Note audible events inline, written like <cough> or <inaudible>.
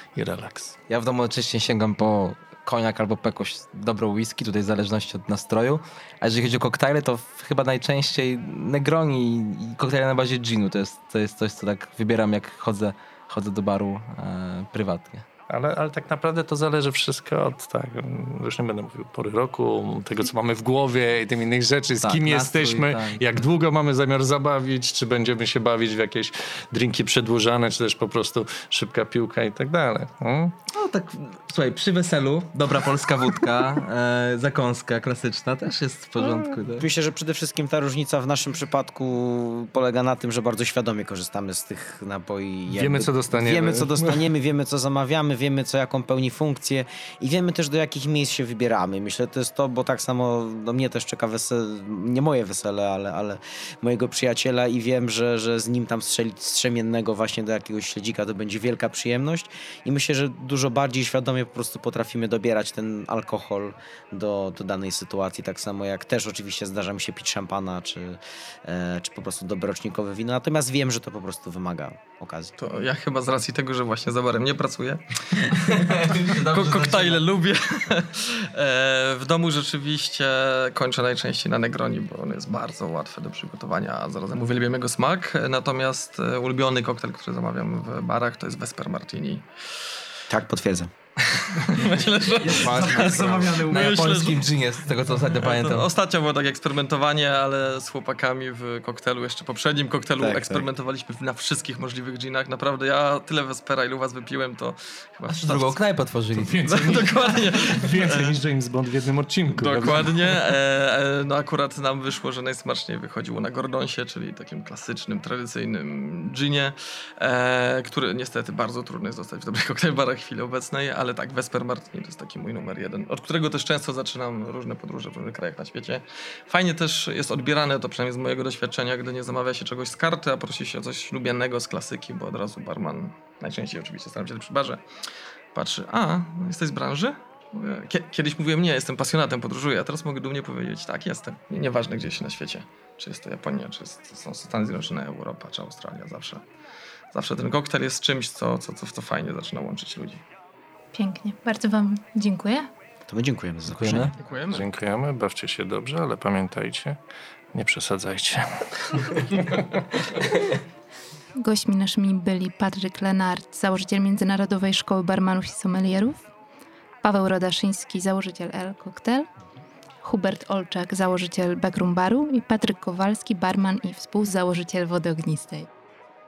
i relaks. Ja w domu oczywiście sięgam po koniak albo po jakąś dobrą whisky, tutaj w zależności od nastroju. A jeżeli chodzi o koktajle, to chyba najczęściej Negroni i koktajle na bazie ginu. To jest, to jest coś, co tak wybieram, jak chodzę, chodzę do baru e, prywatnie. Ale, ale tak naprawdę to zależy wszystko od, tak, już nie będę mówił, pory roku, tego co mamy w głowie i tym innych rzeczy, z tak, kim nastrój, jesteśmy, tak. jak długo mamy zamiar zabawić, czy będziemy się bawić w jakieś drinki przedłużane, czy też po prostu szybka piłka i tak dalej. Hmm? No tak, słuchaj, przy weselu dobra polska wódka, e, zakąska klasyczna też jest w porządku. Tak? Myślę, że przede wszystkim ta różnica w naszym przypadku polega na tym, że bardzo świadomie korzystamy z tych napoi. Wiemy co dostaniemy. Wiemy co dostaniemy, wiemy co zamawiamy, wiemy co jaką pełni funkcję i wiemy też do jakich miejsc się wybieramy. Myślę, to jest to, bo tak samo do mnie też czeka wesele, nie moje wesele, ale, ale mojego przyjaciela i wiem, że, że z nim tam strzelić strzemiennego właśnie do jakiegoś śledzika to będzie wielka przyjemność i myślę, że dużo bardziej świadomie po prostu potrafimy dobierać ten alkohol do, do danej sytuacji, tak samo jak też oczywiście zdarza mi się pić szampana, czy, e, czy po prostu dobrocznikowe wino, natomiast wiem, że to po prostu wymaga okazji. To ja chyba z racji tego, że właśnie za barem nie pracuję, <laughs> Ko koktajle lubię. <laughs> E, w domu rzeczywiście kończę najczęściej na Negroni, bo on jest bardzo łatwy do przygotowania, a zarazem uwielbiam jego smak. Natomiast e, ulubiony koktajl, który zamawiam w barach, to jest Vesper Martini. Tak, potwierdzam. <laughs> Myślę, że... Zamawiany u Na Myślę, japońskim ginie, z tego co ostatnio <laughs> pamiętam. Ostatnio było tak eksperymentowanie, ale z chłopakami w koktelu, jeszcze poprzednim koktelu Tak, tak. eksperymentowaliśmy na wszystkich możliwych ginach. Naprawdę ja tyle Vespera, ilu was wypiłem, to chyba... Aż drugą knajpę otworzyli. Więcej, <laughs> Dokładnie. więcej niż James Bond w jednym odcinku. Dokładnie. E, e, no akurat nam wyszło, że najsmaczniej wychodziło na Gordonsie, czyli takim klasycznym, tradycyjnym ginie, e, który niestety bardzo trudno jest dostać w dobrych koktajlbarach w chwili obecnej, ale tak, Vesper Martini to jest taki mój numer jeden, od którego też często zaczynam różne podróże w różnych krajach na świecie. Fajnie też jest odbierane, to przynajmniej z mojego doświadczenia, gdy nie zamawia się czegoś z karty, a prosi się o coś lubianego z klasyki, bo od razu barman, najczęściej oczywiście staram się przy barze, patrzy, a, jesteś z branży? Kiedyś mówiłem, nie, jestem pasjonatem, podróżuję, a teraz mogę dumnie powiedzieć, tak, jestem. Nie- Nieważne gdzieś na świecie. Czy jest to Japonia, czy jest, są Stany Zjednoczone, Europa, czy Australia, zawsze. Zawsze ten koktajl jest czymś, co, co, co, co fajnie zaczyna łączyć ludzi. Pięknie. Bardzo Wam dziękuję. To my dziękujemy za Dziękujemy. zaproszenie. Dziękujemy. Dziękujemy, bawcie się dobrze, ale pamiętajcie, nie przesadzajcie. <laughs> Gośćmi naszymi byli Patryk Lenart, założyciel Międzynarodowej Szkoły Barmanów i Sommelierów, Paweł Rodaszyński, założyciel El Cocktail, Hubert Olczak, założyciel Backroom Baru i Patryk Kowalski, barman i współzałożyciel Wody Ognistej.